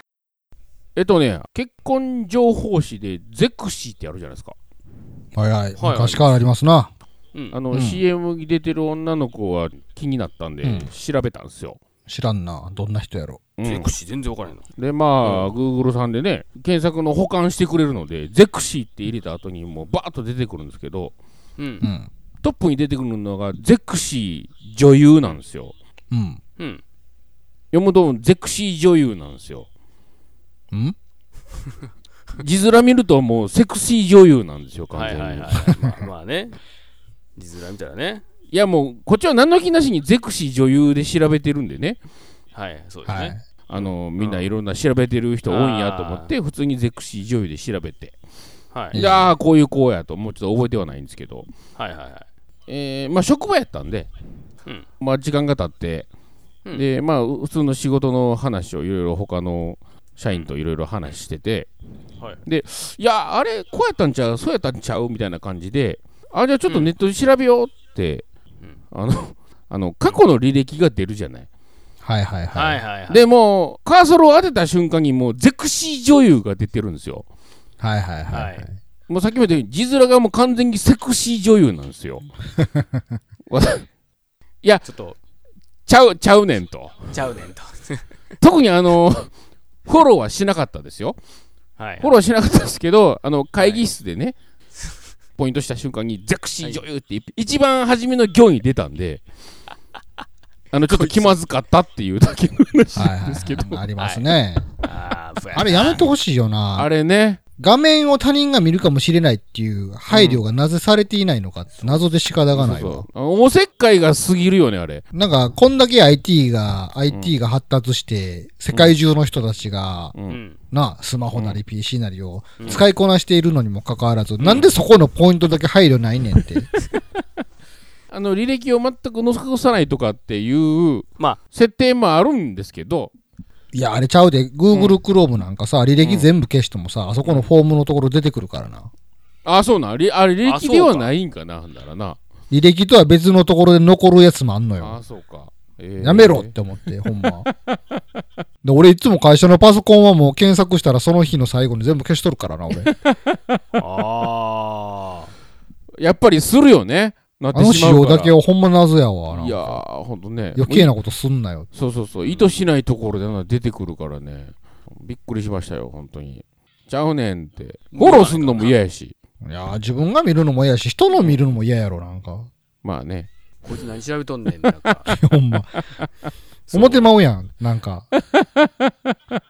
えっとね、結婚情報誌でゼクシーってあるじゃないですか。はいはい。はい昔からありますな。うんあの、うん CM に出てる女の子は気になったんで、うん調べたんですよ。知らんな。どんな人やろ。うんゼクシー全然わからへんな。で、まあ、Google さんでね、検索の保管してくれるので、ゼクシーって入れた後にもうバーッと出てくるんですけど、うんう。ん。トップに出てくるのがゼクシー女優なんですよ。うん。うん。読むとゼクシー女優なんですよ。うん字面見るともうセクシー女優なんですよ、完はい全に。はいいはい。まあまあね。字面見たらね。や、もう、こっちは何の気なしにゼクシー女優で調べてるんでね。はい、そうですはねい。。あのみんないろんな調べてる人多いんやと思って、普通にゼクシー女優で調べて、はい。うんでああ、こういう子やと、もうちょっと覚えてはないんですけど、はいはいはい。えーまあ、職場やったんで、うんまあ、時間が経って、うんでまあ、普通の仕事の話をいろいろ他の社員といろいろ話してて、はいでいや、あれ、こうやったんちゃう、そうやったんちゃうみたいな感じで、あじゃあちょっとネットで調べようって、あのあの過去の履歴が出るじゃない。はいはいははいい。はいはい。でもうカーソルを当てた瞬間にもうゼクシー女優が出てるんですよはいはいははいい。もうさっきも言ったように字面がもう完全にセクシー女優なんですよわちょっと、ちゃうちゃうねんとちゃうねんと。特にあのフォローはしなかったですよはいフォ。ローはしなかったですけどあの会議室でね、ポイントした瞬間にゼクシー女優って一番初めの行に出たんであのちょっと気まずかったっていうだけの話はいなんですけど、はい。ありますね。あーそうあれやめてほしいよな。あれね画面を他人が見るかもしれないっていう配慮がなぜされていないのかって謎で仕方がないそうわ。そうあのおせっかいが過ぎるよねあれなんか、こんだけ IT が、IT が発達して、世界中の人たちが、ううんん。な、スマホなり PC なりを使いこなしているのにもかかわらず、なんでそこのポイントだけ配慮ないねんって。あの履歴を全く残さないとかっていうま設定もあるんですけど、いや、あれちゃうで、Google Chrome なんかさ、履歴全部消してもさ、あそこのフォームのところ出てくるからな。あ、そうなん、りあれ履あそ歴うかではないんかな、なんだらな。履歴とは別のところで残るやつもあんのよ。あ、そうか。えーやめろって思って、ほ んま。で俺いつも会社のパソコンはもう検索したらその日の最後に全部消しとるか らな、俺。あ。ああ。やっぱりするよね。なっあてのし仕まう様からだけはほんま謎やわな。いやー、ほんとね。余計なことすんなよ。そうそうそう、意図しないところでな出てくるからね。びっくりしましたよ、本当に。ちゃうねんって。フォローすんのも嫌やし。いやー、自分が見るのも嫌やし、人の見るのも嫌やろ、なんか。 まあね。こいつ何調べとんねん。なんか ほんま。思ってまうやん、なんか。